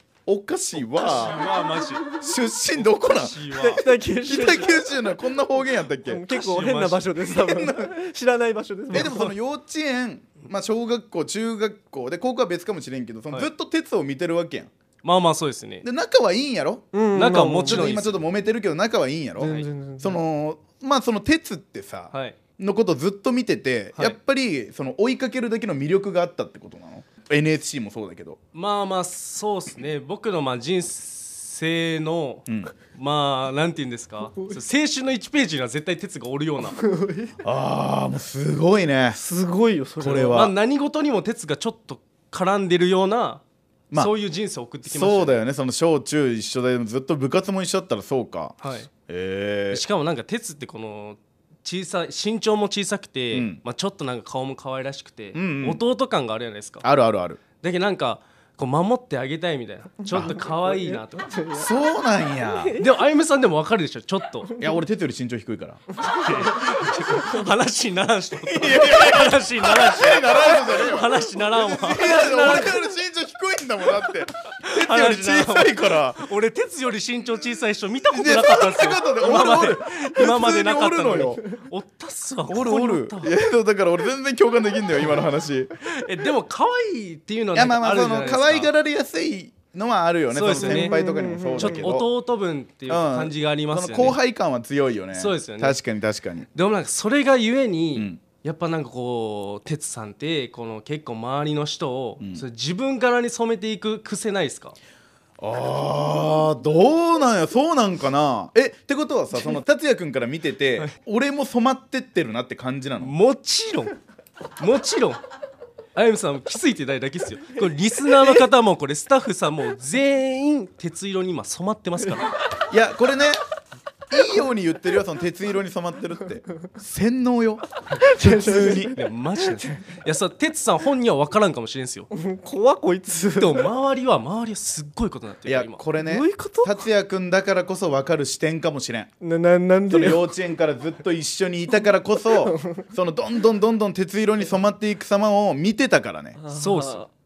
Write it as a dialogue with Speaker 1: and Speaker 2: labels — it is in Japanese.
Speaker 1: おかしいわ
Speaker 2: はマジ
Speaker 1: 出身どこなん
Speaker 2: 詞は
Speaker 3: 北九州
Speaker 1: 北九州のこんな方言やったっけ
Speaker 3: 結構変な場所です多分 知らない場所です
Speaker 1: えでもその幼稚園まあ小学校中学校で高校は別かもしれんけどその
Speaker 2: はい
Speaker 1: ずっと鉄を見てるわけやん
Speaker 2: まあまあそうですね
Speaker 1: で仲はいいんやろ
Speaker 3: うん
Speaker 2: なんかも
Speaker 1: ちょっ
Speaker 2: ちろ
Speaker 1: と
Speaker 2: んいいっ
Speaker 1: 今
Speaker 2: す
Speaker 1: ちょっと揉めてるけど仲はいいんやろ
Speaker 3: 全然全然
Speaker 1: そのまあその鉄ってさ
Speaker 2: はい
Speaker 1: のことずっと見てて
Speaker 2: はい
Speaker 1: やっぱりその追いかけるだけの魅力があったってことなの NSC もそうだけど
Speaker 2: まあまあそうですね僕のまあ人生の、
Speaker 1: ん
Speaker 2: まあなんて言うんですかそう青春の1ページには絶対鉄がおるような
Speaker 1: ああもうすごいね
Speaker 3: すごいよそれ
Speaker 1: これは
Speaker 2: まあ何事にも鉄がちょっと絡んでるような、
Speaker 1: まあ
Speaker 2: そういう人生を送ってきました
Speaker 1: そうだよねその小中一緒でずっと部活も一緒だったらそうか
Speaker 2: はい、
Speaker 1: え
Speaker 2: しかもなんか鉄ってこの小さい身長も小さくて、
Speaker 1: うん
Speaker 2: まあ、ちょっとなんか顔も可愛らしくて、
Speaker 1: んうん
Speaker 2: 弟感があるじゃないですか
Speaker 1: あるあるある
Speaker 2: だけどなんかこう守ってあげたいみたいなちょっと可愛い なとか
Speaker 1: そうなん やい
Speaker 2: でもあゆむさんでもわかるでしょちょっと
Speaker 1: や俺鉄より身長低いから
Speaker 2: 話にならんしと話にならんし
Speaker 1: ならんのじゃねえ
Speaker 2: 話にならんわ
Speaker 1: 俺より身長低いんだもんだ って鉄より小さいから
Speaker 2: 俺鉄より身長小さい人見たこと
Speaker 1: いや
Speaker 2: なかったんですよ
Speaker 1: そんなことで
Speaker 2: 今ま
Speaker 1: お
Speaker 2: で
Speaker 1: る
Speaker 2: 今までなかった
Speaker 1: 普通にお
Speaker 2: の
Speaker 1: る
Speaker 2: におったっすわ
Speaker 1: おる
Speaker 2: こ
Speaker 1: お
Speaker 2: こに
Speaker 1: る
Speaker 2: ったわ
Speaker 1: いやでもだから俺全然共感できんだよ今の話い
Speaker 2: えでも可愛いっていうのはな
Speaker 1: や
Speaker 2: ん
Speaker 1: まあ
Speaker 2: か
Speaker 1: ま
Speaker 2: あ
Speaker 1: あ
Speaker 2: る
Speaker 1: そ
Speaker 2: じゃない
Speaker 1: の
Speaker 2: ですか
Speaker 1: 可愛がられやすいのはあるよね
Speaker 2: そ
Speaker 1: そうの
Speaker 2: ですよね
Speaker 1: 先輩とかにもそう
Speaker 2: ちょ
Speaker 1: だ
Speaker 2: っ
Speaker 1: け
Speaker 2: と
Speaker 1: ど
Speaker 2: 弟分っていう感じがありますよ
Speaker 1: そ
Speaker 2: ね
Speaker 1: の後輩感は強いよね
Speaker 2: そうですよね
Speaker 1: 確かに確かに
Speaker 2: でもなんかそれがゆえに、
Speaker 1: ん
Speaker 2: やっぱなんかこう哲さんってこの結構周りの人を、
Speaker 1: ん
Speaker 2: それ自分からに染めていく癖ないですか
Speaker 1: あーどうなんやそうなんかなえってことはさその達也君から見てて俺も染まってってるなって感じなの
Speaker 2: もち ろんもちろんあやみさん気づいてないだけですよこれリスナーの方もこれスタッフさんも全員鉄色に今染まってますから
Speaker 1: いやこれねいいように言ってるよその鉄色に染まってるって洗脳よ普通に
Speaker 2: いやマジでいやさ哲さん本人は分からんかもしれんすよ
Speaker 3: 怖こいつ
Speaker 2: でも周りは周りはすっごいことになって
Speaker 1: い
Speaker 2: るよ
Speaker 1: や
Speaker 2: 今
Speaker 1: これね
Speaker 3: どういうこと
Speaker 1: 達也君だからこそ分かる視点かもしれん
Speaker 3: なななん
Speaker 1: そ
Speaker 3: で
Speaker 1: の幼
Speaker 3: よ
Speaker 1: 稚園からずっと一緒にいたからこそそのどんどんどんどん鉄色に染まっていく様を見てたからね
Speaker 2: そうっすよ